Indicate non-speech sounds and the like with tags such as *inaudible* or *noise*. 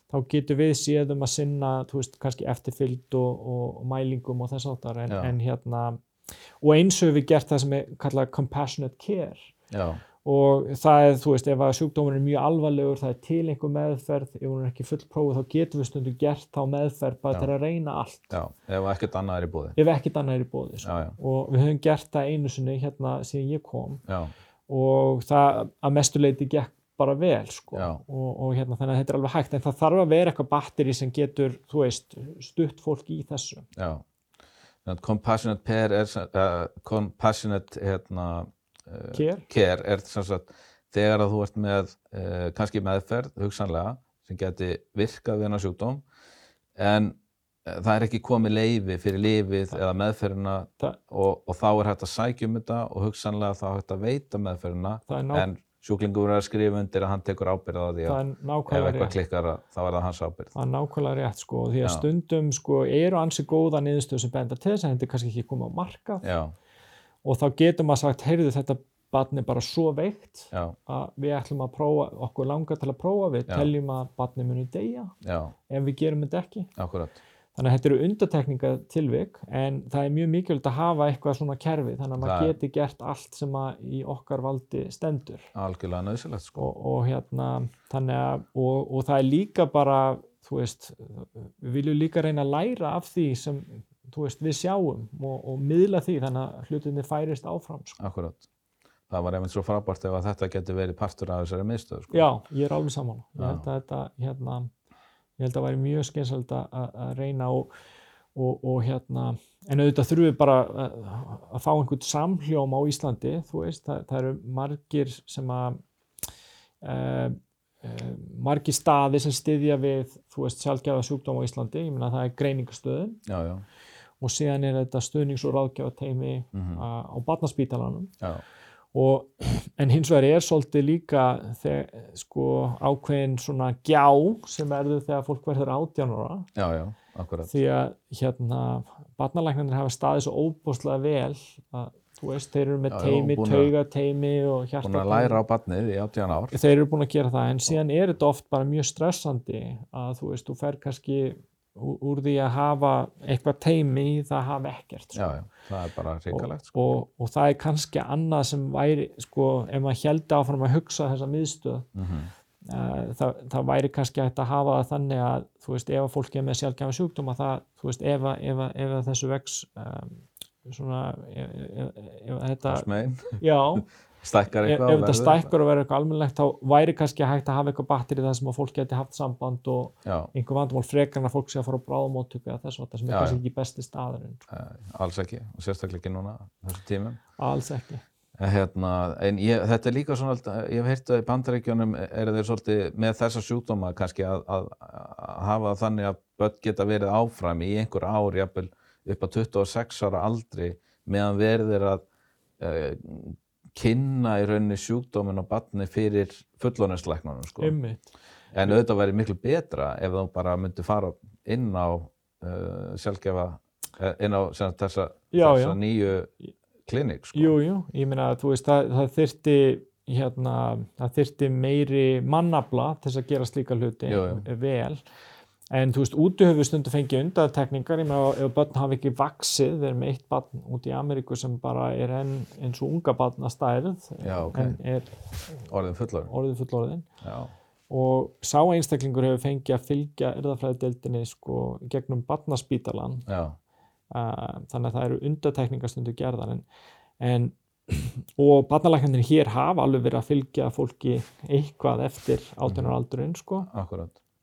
þá getum við séð um að sinna, þú veist, kannski eftirfylgd og, og, og mælingum og þess áttar en, Já. en hérna og eins höfum við gert það sem er kallað compassionate care Já. og það er, þú veist, ef að sjúkdómur er mjög alvarlegur, það er til einhver meðferð, ef hún er ekki fullprófuð þá getum við stundum gert þá meðferð Já. bara til að reyna allt Já, ef ekkert annað er í búði. ef ekkert annað er í bóði sko. Já, já. og við höfum gert það einu sinni hérna síðan ég kom Já, og það að mestu leiti gekk bara vel sko. Já. og, og hérna, þannig að þetta er alveg hægt en það þarf að vera eitthvað batteri sem getur þú veist, stutt fólk í þessu já. Þannig að compassionate pair er, uh, compassionate hérna, uh, Care. care er sem sagt þegar að þú ert með uh, kannski eh, meðferð, hugsanlega, sem geti virkað við hennar sjúkdóm en eh, það er ekki komið leifi fyrir lifið eða meðferðina Það- og, og þá er hægt að sækja um þetta og hugsanlega þá er hægt að veita meðferðina það er, ná, en sjúklingur er að skrifa undir að hann tekur ábyrð á því það að er ef nákvæmlega eitthvað rétt. klikkar að- þá er það hans ábyrð. Það er nákvæmlega rétt sko, því að Já. stundum sko eru ansi góða niðurstöð sem benda til þess að þetta er kannski ekki komið á markað Já, og þá getur maður sagt, heyrðu þetta barn er bara svo veikt já, að við ætlum að prófa, okkur langar til að prófa, við Já. teljum að barni muni deyja já, ef við gerum þetta ekki. akkurat. Þannig að þetta eru undatekningatilvik en það er mjög mikilvægt að hafa eitthvað svona kerfi þannig að Það maður er- geti gert allt sem að í okkar valdi stendur Algjörlega nöðsilegt sko. og, og hérna þannig að og, og það er líka bara þú veist, við viljum líka reyna að læra af því sem þú veist, við sjáum og, og miðla því þannig að hlutinni færist áfram sko. Akkurat. Það var einmitt svo frábært ef að þetta geti verið partur af þessari miðstöðu sko. Já, ég er alveg sammála. Ég Já. held að þetta, hérna, ég held að væri mjög skynsalegt að, að- að reyna og, og, og hérna, en auðvitað þurfum við bara að, að fá einhvern samhljóm á Íslandi, þú veist, það, það eru margir sem að, uh, margir staði sem styðja við, þú veist, sjálfgjafa sjúkdóm á Íslandi, ég meina það er greiningastöðum Já, já, og síðan er þetta stuðnings- og ráðgjafa teimi mhm, á barnaspítalanum já, og, en hins vegar er svolítið líka þeg, sko, ákveðin svona gjá sem erður þegar fólk verður 18 ára já, já, akkurat. því að hérna barnalæknarnir hafa staðið svo óbúslega vel að þú veist, þeir eru með Já, já, teimi, búin að- taugateimi og hjarta Búin að læra á barnið í 18 ár. þeir eru búin að gera það en síðan er þetta oft bara mjög stressandi að þú veist, þú fer kannski úr úr því að hafa eitthvað teimi í það að hafa ekkert sko Já, já, það er bara hrikalegt sko. og, og það er kannski annað sem væri, sko, ef maður held áfram að hugsa þessa miðstöð, Mhm, uh, það, það væri kannski hægt að hafa það þannig að, þú veist, ef að fólk er með sjálfgjáðan sjúkdóma, það, þú veist, ef að, ef að, ef að þessu vex, um, svona, e, ef, ef, ef að þetta, Hans megin, *laughs* já, stækkar ef, eitthvað. og ef þetta verður- stækkar og verður eitthvað almennlegt, þá væri kannski hægt að hafa eitthvað batteri þar sem að fólk geti haft samband og Já, einhver vandamál frekar en að fólk sé að fara á bráðumóttöku eða þess að það sem er Já, já. kannski ekki besti staðurinn, sko. eh, alls ekki, og sérstaklega ekki núna, á þessum tímum. alls ekki. En Hérna, en ég, þetta er líka svona, alltaf- ég hef heyrt að í bandaríkjunum eru þeir svolítið með þessa sjúkdóma kannski að, að, að hafa það þannig að börn geta verið áfram í einhver ár, jafnvel upp að 26 ára aldri meðan verið er að uh, kynna í rauninni sjúkdómin á barni fyrir fullónuslæknunum sko. Einmitt. En auðvitað væri miklu betra ef þú bara myndi fara inn á uh, sjálfgefa, eh, inn á sem sagt þessa, Já, þessa já. nýju klinik sko. Jú, jú, ég meina að þú veist það, það þyrti hérna, það þyrti meiri mannafla til þess að gera slíka hluti Jú, jú. vel en þú veist, úti höfum við stundu fengið undatekningar, ég meina ef börn hafa ekki vaksið, við erum með eitt barn út í Ameríku sem bara er enn eins og unga barn að stærð Já, ok. en er orðin fullorðin. orðið fullorðin Já, og sá einstaklingur hefur fengið að fylgja erðafræðideildinni sko í gegnum barnaspítalan já, uh, þannig að það eru undatekningastundu gerðar en, en *clears throat* og barnalæknarnir hér hafa alveg verið að fylgja fólki eitthvað eftir 18 ára aldurinn sko akkurat.